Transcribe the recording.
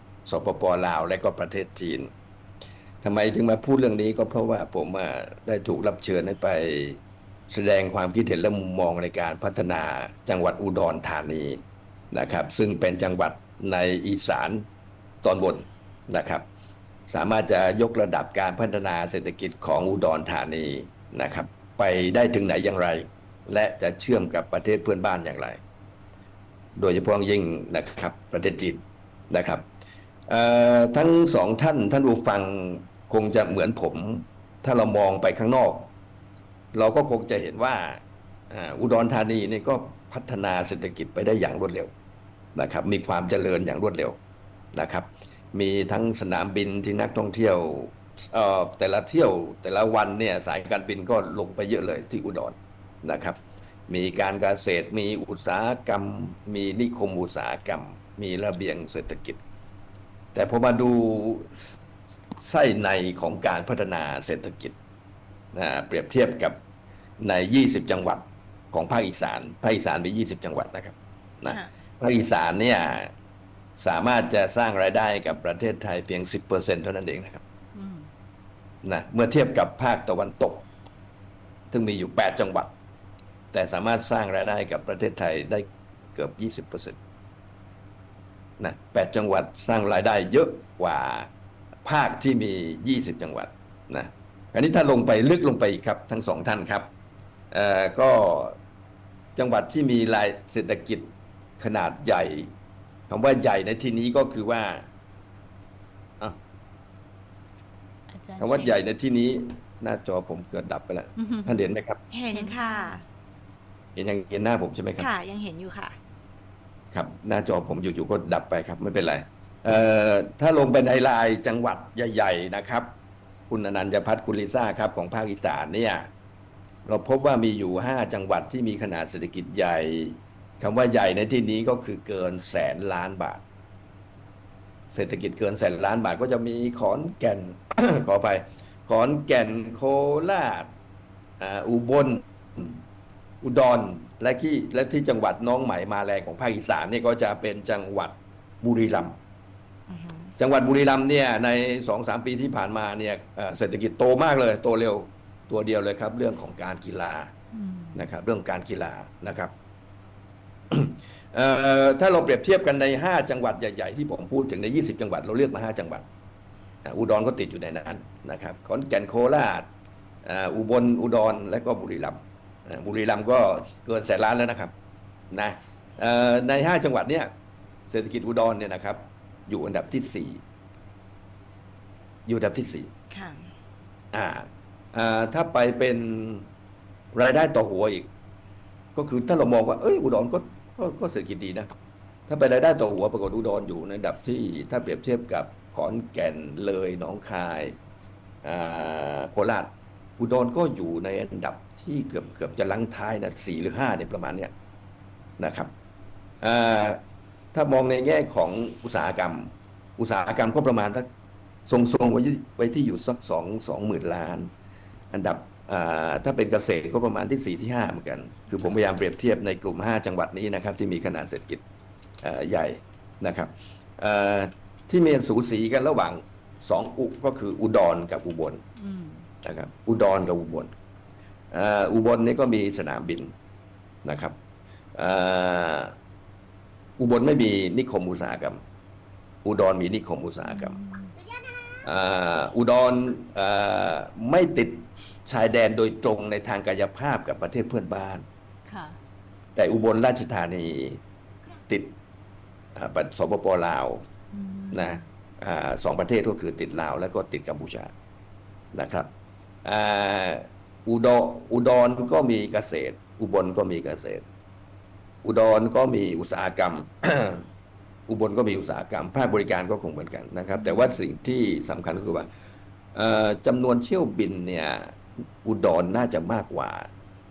สปปลาวและก็ประเทศจีนทำไมถึงมาพูดเรื่องนี้ก็เพราะว่าผมอะได้ถูกรับเชิญให้ไปแสดงความคิดเห็นและมุมมองในการพัฒนาจังหวัดอุดรธานีนะครับ ซึ่งเป็นจังหวัดในอีสานตอนบนนะครับ สามารถจะยกระดับการพัฒนาเศรษฐกิจของอุดรธานีนะครับ ไปได้ถึงไหนอย่างไร และจะเชื่อมกับประเทศเพื่อนบ้านอย่างไร โดยเฉพาะยิ่งนะครับประเทศจีนนะครับทั้งสองท่านท่านผู้ฟังคงจะเหมือนผม ถ้าเรามองไปข้างนอก เราก็คงจะเห็นว่าอุดรธานีนี่ก็พัฒนาเศรษฐกิจไปได้อย่างรวดเร็วนะครับ มีความเจริญอย่างรวดเร็วนะครับ มีทั้งสนามบินที่นักท่องเที่ยวแต่ละเที่ยวแต่ละวันเนี่ยสายการบินก็ลงไปเยอะเลยที่อุดรนะครับ มีการเกษตรมีอุตสาหกรรม มีนิคมอุตสาหกรรม มีระเบียงเศรษฐกิจ แต่พอมาดูไส้ในของการพัฒนาเศรษฐกิจนะเปรียบเทียบกับใน 20 จังหวัดของภาคอีสานภาคอีสานมี 20 จังหวัดนะครับนะค่ะภาคอีสานเนี่ยสามารถจะสร้างรายได้กับประเทศไทยเพียง 10%เท่านั้นเองนะครับอืมนะเมื่อเทียบกับภาคตะวันตก ซึ่งมีอยู่ 8 จังหวัด แต่สามารถสร้างรายได้กับประเทศไทยได้เกือบ 20%นะ8จังหวัดสร้างรายได้เยอะกว่าภาคที่มี 20 จังหวัดนะอันนี้ถ้าลงไปลึกลงไปอีกครับทั้งสองท่านครับเอ่อก็จังหวัดที่มีรายเศรษฐกิจขนาดใหญ่คำว่าใหญ่ในที่นี้ก็คือว่าอะอาจารย์คำว่าใหญ่ในที่นี้หน้าจอผมเกิดดับไปแล้วอือฮึท่านเห็นไหมครับ เห็นค่ะเห็นยังเห็นหน้าผมใช่ไหมครับ ค่ะ ยังเห็นอยู่ค่ะ ครับ หน้าจอผมอยู่ๆก็ดับไปครับ ไม่เป็นไรเอ่อถ้าลงไปในรายจังหวัดใหญ่ ๆ นะครับ คุณอนันต์พัฒน์คุณลิซ่าครับของภาคอีสานเนี่ยเราพบว่ามีอยู่ 5 จังหวัดที่มีขนาดเศรษฐกิจใหญ่คำว่าใหญ่ในที่นี้ก็คือเกินแสนล้านบาท เศรษฐกิจเกินแสนล้านบาทก็จะมีขอนแก่น ขอไปขอนแก่นโคราชอ่าอุบล อุดรและที่และที่จังหวัดน้องใหม่มาแรงของภาคอีสานเนี่ยก็จะเป็นจังหวัดบุรีรัมย์อือฮึจังหวัดบุรีรัมย์เนี่ยในสองสามปีที่ผ่านมาเนี่ยเอ่อเศรษฐกิจโตมากเลยโตเร็วตัวเดียวเลยครับ เรื่องของการกีฬาอืมนะครับ เรื่องการกีฬานะครับเอ่อถ้าเราเปรียบเทียบกันใน 5 จังหวัดใหญ่ ๆ ที่ผมพูดถึงใน 20 จังหวัดเราเลือกมา 5 จังหวัดอะอุดรก็ติดอยู่ในนั้นนะครับขอนแก่นโคราชอ่าอุบลอุดรและก็บุรีรัมย์อ่า บุรีรัมย์ก็เกินแสนล้านแล้วนะครับนะเอ่อใน 5 จังหวัดเนี่ยเศรษฐกิจอุดรเนี่ยนะครับ อยู่อันดับที่ 4 อยู่อันดับที่ 4 ค่ะอ่าอ่าถ้าไปเป็นรายได้ต่อหัวอีก ก็คือถ้าเรามองว่าเอ้ยอุดรก็ก็ก็เศรษฐกิจดีนะ ถ้าไปรายได้ต่อหัวปรากฏอุดรอยู่ในอันดับที่ถ้าเปรียบเทียบกับขอนแก่นเลยหนองคายอ่าโคราช อุดรก็อยู่ในอันดับที่เกือบเกือบจะลังท้ายนะสี่หรือห้าเนี่ยประมาณเนี้ยนะครับถ้ามองในแง่ของอุตสาหกรรม อุตสาหกรรมก็ประมาณสักทรงๆไว้ที่ไว้ที่อยู่สักสองสองหมื่นล้าน อันดับถ้าเป็นเกษตรก็ประมาณที่สี่ที่ห้าเหมือนกัน คือผมพยายามเปรียบเทียบในกลุ่ม 5 จังหวัดนี้นะครับที่มีขนาดเศรษฐกิจใหญ่นะครับที่มีสูสีกันระหว่างสองอุก็คืออุดรกับอุบล นะครับอุดรกับอุบลเอ่ออุบลนี่ก็มีสนามบินนะครับเอ่ออุบลไม่มีนิคมอุตสาหกรรม อุดรมีนิคมอุตสาหกรรมอ่าอุดรอ่าไม่ติดชายแดนโดยตรงในทางกายภาพกับประเทศเพื่อนบ้านค่ะแต่อุบลราชธานีติดอ่าปสปปลาวอืมนะอ่าสองประเทศก็คือติดลาว แล้วก็ติดกัมพูชานะครับ อ่าอุดรอุดรก็มีเกษตร อุบลก็มีเกษตร อุดรก็มีอุตสาหกรรม อุบลก็มีอุตสาหกรรมภาคบริการก็คงเหมือนกันนะครับ แต่ว่าสิ่งที่สำคัญก็คือว่าเอ่อจำนวนเที่ยวบินเนี่ยอุดรน่าจะมากกว่า